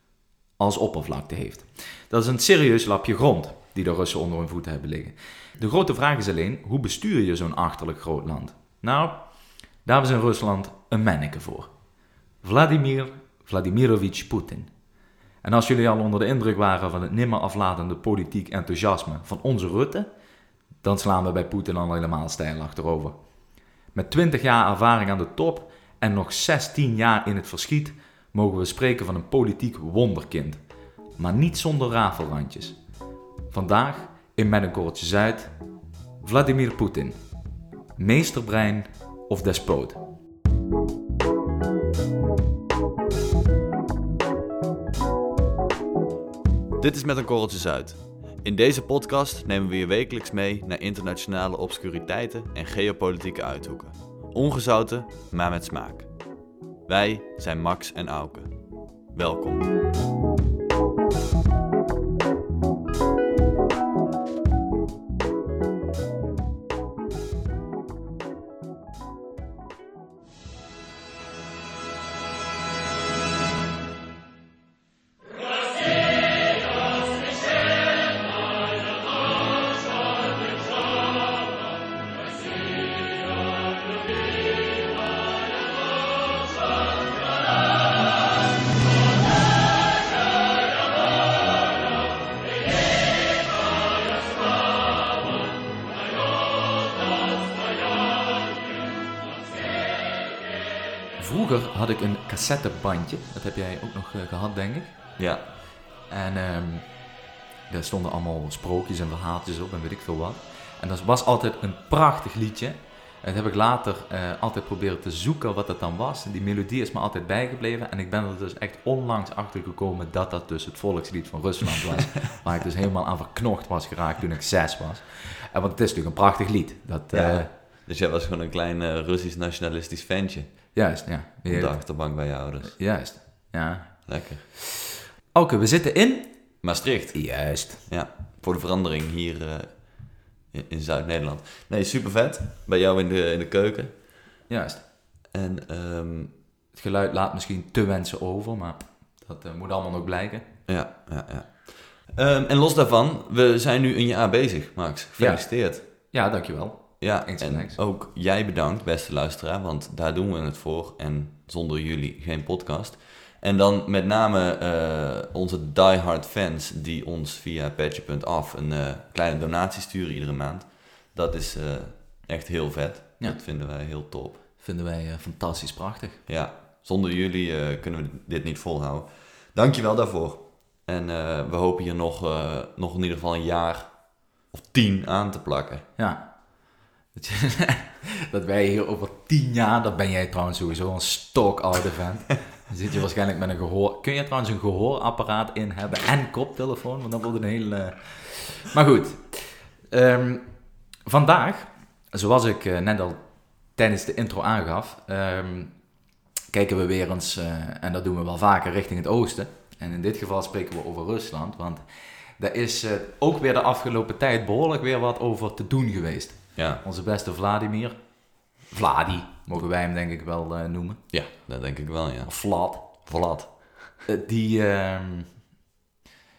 als oppervlakte heeft. Dat is een serieus lapje grond die de Russen onder hun voeten hebben liggen. De grote vraag is alleen, hoe bestuur je zo'n achterlijk groot land? Nou, daar is in Rusland een manneke voor. Vladimir Vladimirovich Poetin. En als jullie al onder de indruk waren van het nimmer aflatende politiek enthousiasme van onze Rutte, dan slaan we bij Poetin al helemaal stijl achterover. Met 20 jaar ervaring aan de top en nog 16 jaar in het verschiet, mogen we spreken van een politiek wonderkind. Maar niet zonder rafelrandjes. Vandaag in Met een Korreltje Zuid, Vladimir Poetin. Meesterbrein of despoot. Dit is Met een Korreltje Zuid. In deze podcast nemen we je wekelijks mee naar internationale obscuriteiten en geopolitieke uithoeken. Ongezouten, maar met smaak. Wij zijn Max en Auke. Welkom. Had ik een cassettebandje. Dat heb jij ook nog eh, gehad, denk ik. Ja, En ehm daar stonden allemaal sprookjes en verhaaltjes op en weet ik veel wat. En dat was altijd een prachtig liedje. En dat heb ik later eh, altijd proberen te zoeken wat dat dan was. Die melodie is me altijd bijgebleven. En ik ben er dus echt onlangs achter gekomen dat dat dus het volkslied van Rusland was. waar ik dus helemaal aan verknocht was geraakt toen ik zes was. En want het is natuurlijk een prachtig lied. Dat, Ja. eh, dus jij was gewoon een klein eh, Russisch nationalistisch ventje juist, ja. op de Ja, achterbank bij je ouders. Juist, ja. Lekker. Oké, we zitten in... Maastricht. Juist. Ja, voor de verandering hier eh, in- in Zuid-Nederland. Nee, super vet. Bij jou in de, in de keuken. Juist. En ehm, Het geluid laat misschien te wensen over, maar dat eh, moet allemaal nog blijken. ja, ja, ja. Ehm, en los daarvan, we zijn nu een jaar bezig, Max. Gefeliciteerd. Ja, dankjewel. Ja, en ook jij bedankt, beste luisteraar, want daar doen we het voor. En zonder jullie geen podcast. En dan met name eh, onze diehard fans die ons via patje.af een eh, kleine donatie sturen iedere maand. Dat is eh, echt heel vet. Ja. Dat vinden wij heel top. Vinden wij fantastisch prachtig. Ja, zonder jullie kunnen we dit niet volhouden. Dankjewel daarvoor. En we hopen hier nog, nog in ieder geval een jaar of tien aan te plakken. Ja. Dat, dat wij hier over tien jaar, dat ben jij trouwens sowieso een stokoude vent. Dan zit je waarschijnlijk met een gehoor... Kun je trouwens een gehoorapparaat in hebben en koptelefoon? Want dan wordt een hele... Maar goed. Ehm, vandaag, zoals ik eh, net al tijdens de intro aangaf... ehm, kijken we weer eens, eh, en dat doen we wel vaker, richting het oosten. En in dit geval spreken we over Rusland, want daar is eh, ook weer de afgelopen tijd behoorlijk weer wat over te doen geweest. Ja, Onze beste Vladimir, Vladi, mogen wij hem denk ik wel eh, noemen, ja dat denk ik wel, ja. of Vlad, Vlad. Eh, die, ehm,